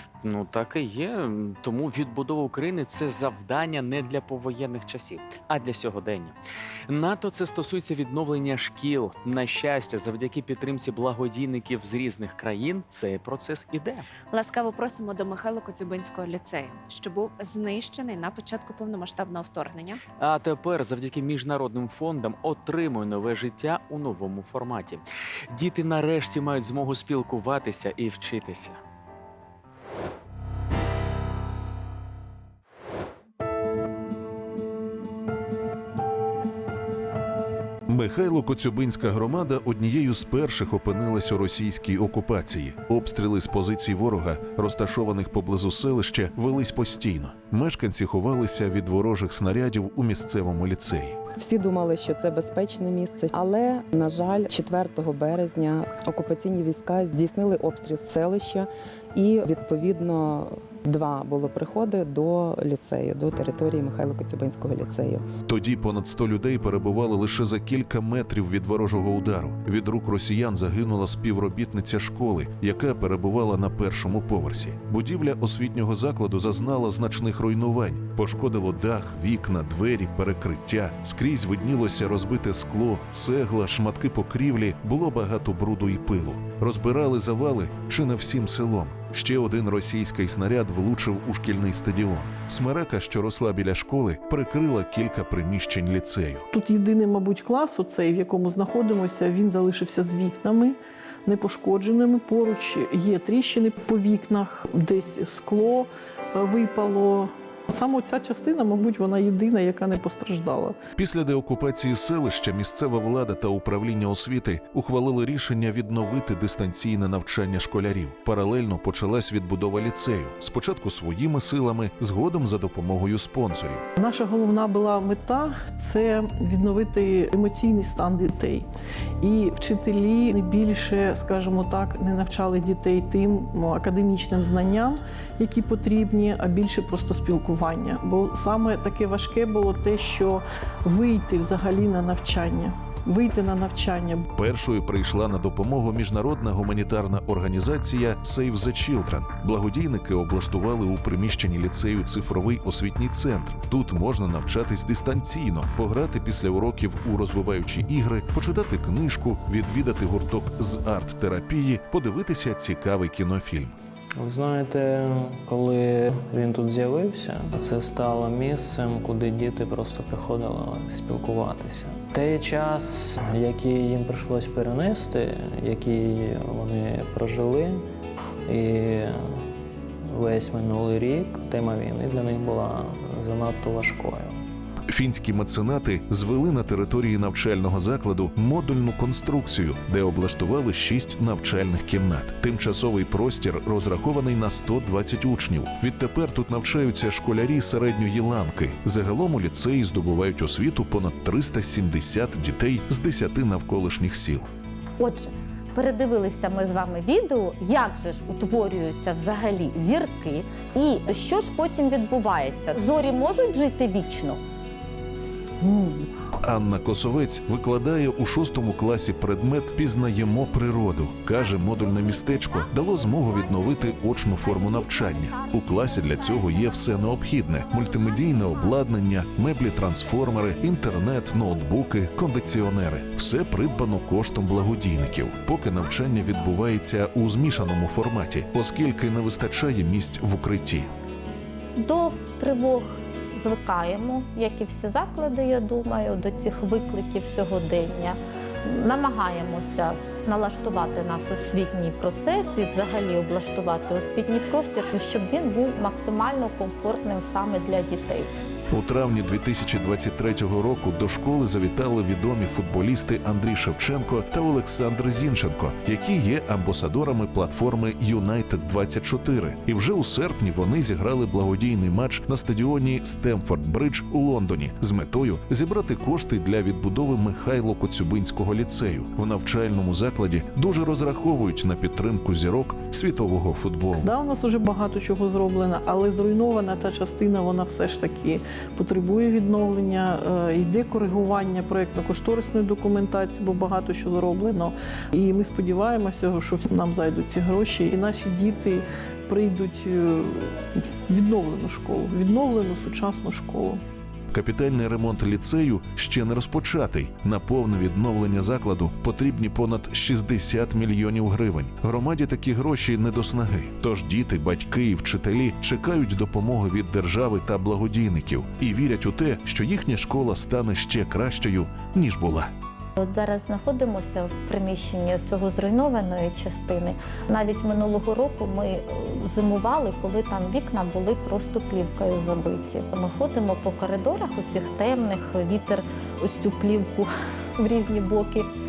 Ну так і є. Тому відбудова України це завдання не для повоєнних часів, а для сьогодення. НАТО це стосується відновлення шкіл. На щастя, завдяки підтримці благодійників з різних країн цей процес іде. Ласкаво просимо до Михайла Коцюбинського ліцею, що був знищений на початку повномасштабного вторгнення. А тепер, завдяки міжнародним фондам, отримує нове життя у новому форматі. Діти нарешті мають змогу спілкуватися і вчитися. Михайло Коцюбинська громада однією з перших опинилась у російській окупації. Обстріли з позицій ворога, розташованих поблизу селища, велись постійно. Мешканці ховалися від ворожих снарядів у місцевому ліцеї. Всі думали, що це безпечне місце, але на жаль, 4 березня окупаційні війська здійснили обстріл селища, і відповідно два було приходи до ліцею, до території Михайла Коцюбинського ліцею. Тоді понад 100 людей перебували лише за кілька метрів від ворожого удару. Від рук росіян загинула співробітниця школи, яка перебувала на першому поверсі. Будівля освітнього закладу зазнала значних руйнувань. Пошкодило дах, вікна, двері, перекриття. Скрізь виднілося розбите скло, цегла, шматки покрівлі. Було багато бруду і пилу. Розбирали завали чи не всім селом. Ще один російський снаряд влучив у шкільний стадіон. Смерека, що росла біля школи, прикрила кілька приміщень ліцею. Тут єдиний, мабуть, клас, оцей, в якому знаходимося, він залишився з вікнами непошкодженими. Поруч є тріщини по вікнах, десь скло випало. Саме ця частина, мабуть, вона єдина, яка не постраждала. Після деокупації селища місцева влада та управління освіти ухвалили рішення відновити дистанційне навчання школярів. Паралельно почалась відбудова ліцею. Спочатку своїми силами, згодом за допомогою спонсорів. Наша головна була мета це відновити емоційний стан дітей. І вчителі не більше, скажімо так, не навчали дітей тим ну, академічним знанням, які потрібні, а більше просто спілкування. Бо саме таке важке було те, що вийти взагалі на навчання. Вийти на навчання. Першою прийшла на допомогу міжнародна гуманітарна організація Save the Children. Благодійники облаштували у приміщенні ліцею цифровий освітній центр. Тут можна навчатись дистанційно, пограти після уроків у розвиваючі ігри, почитати книжку, відвідати гурток з арт-терапії, подивитися цікавий кінофільм. Ви знаєте, коли він тут з'явився, це стало місцем, куди діти просто приходили спілкуватися. Той час, який їм прийшлось перенести, який вони прожили, і весь минулий рік тема війни для них була занадто важкою. Фінські меценати звели на території навчального закладу модульну конструкцію, де облаштували шість навчальних кімнат. Тимчасовий простір розрахований на 120 учнів. Відтепер тут навчаються школярі середньої ланки. Загалом у ліцеї здобувають освіту понад 370 дітей з 10 навколишніх сіл. Отже, передивилися ми з вами відео, як же ж утворюються взагалі зірки, і що ж потім відбувається. Зорі можуть жити вічно? Анна Косовець викладає у шостому класі предмет Пізнаємо природу. каже, модульне містечко дало змогу відновити очну форму навчання. У класі для цього є все необхідне: мультимедійне обладнання, меблі, трансформери, інтернет, ноутбуки, кондиціонери. Все придбано коштом благодійників. Поки навчання відбувається у змішаному форматі, оскільки не вистачає місць в укритті. До тривог звикаємо, як і всі заклади, я думаю, до цих викликів сьогодення. Намагаємося налаштувати наш освітній процес і взагалі облаштувати освітній простір, щоб він був максимально комфортним саме для дітей. У травні 2023 року до школи завітали відомі футболісти Андрій Шевченко та Олександр Зінченко, які є амбасадорами платформи Юнайтед 24 І вже у серпні вони зіграли благодійний матч на стадіоні Стемфорд Бридж у Лондоні з метою зібрати кошти для відбудови Михайло Коцюбинського ліцею. В навчальному закладі дуже розраховують на підтримку зірок світового футболу. Да, у нас вже багато чого зроблено, але зруйнована та частина вона все ж таки потребує відновлення. Е, Йде коригування проєктно-кошторисної документації, бо багато що зроблено. І ми сподіваємося, що нам зайдуть ці гроші, і наші діти прийдуть е, в відновлену школу, відновлену сучасну школу. Капітальний ремонт ліцею ще не розпочатий. На повне відновлення закладу потрібні понад 60 мільйонів гривень. Громаді такі гроші не до снаги. Тож діти, батьки і вчителі чекають допомоги від держави та благодійників і вірять у те, що їхня школа стане ще кращою ніж була. От зараз знаходимося в приміщенні цього зруйнованої частини. Навіть минулого року ми е, зимували, коли там вікна були просто плівкою забиті. Ми ходимо по коридорах, оцих темних, вітер ось цю плівку в різні боки